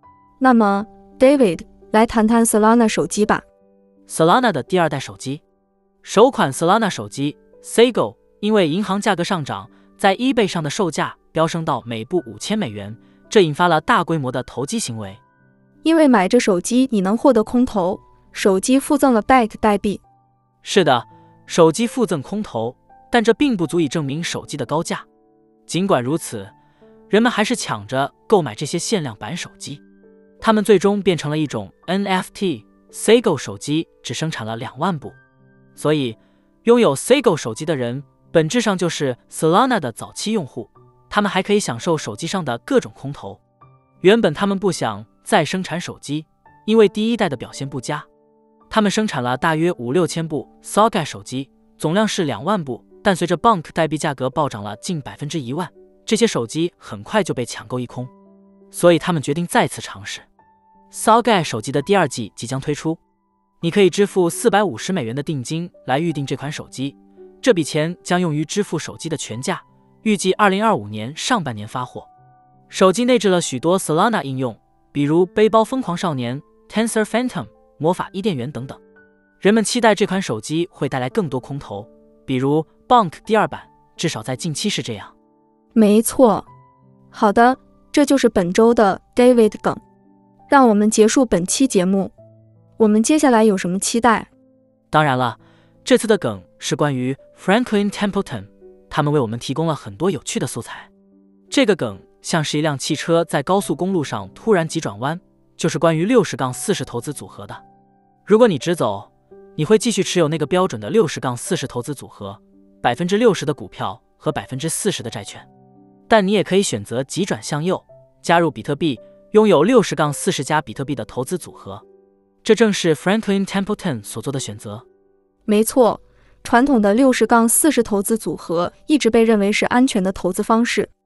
那么，David，来谈谈 Solana 手机吧。Solana 的第二代手机，首款 Solana 手机 Sago，因为银行价格上涨，在 eBay 上的售价飙升到每部五千美元，这引发了大规模的投机行为。因为买这手机你能获得空投，手机附赠了 bank 代币。是的，手机附赠空投，但这并不足以证明手机的高价。尽管如此，人们还是抢着购买这些限量版手机。它们最终变成了一种 NFT。Sago 手机只生产了两万部，所以拥有 Sago 手机的人本质上就是 Solana 的早期用户。他们还可以享受手机上的各种空投。原本他们不想再生产手机，因为第一代的表现不佳。他们生产了大约五六千部 Saga 手机，总量是两万部。但随着 Bank 代币价格暴涨了近百分之一万，这些手机很快就被抢购一空。所以他们决定再次尝试。soga 手机的第二季即将推出，你可以支付四百五十美元的定金来预定这款手机，这笔钱将用于支付手机的全价，预计二零二五年上半年发货。手机内置了许多 Solana 应用，比如背包疯狂少年、Tensor Phantom、魔法伊甸园等等。人们期待这款手机会带来更多空投，比如 Bonk 第二版，至少在近期是这样。没错，好的，这就是本周的 David 梗。让我们结束本期节目。我们接下来有什么期待？当然了，这次的梗是关于 Franklin Templeton，他们为我们提供了很多有趣的素材。这个梗像是一辆汽车在高速公路上突然急转弯，就是关于六十杠四十投资组合的。如果你直走，你会继续持有那个标准的六十杠四十投资组合，百分之六十的股票和百分之四十的债券。但你也可以选择急转向右，加入比特币。拥有六十杠四十加比特币的投资组合，这正是 Franklin Templeton 所做的选择。没错，传统的六十杠四十投资组合一直被认为是安全的投资方式，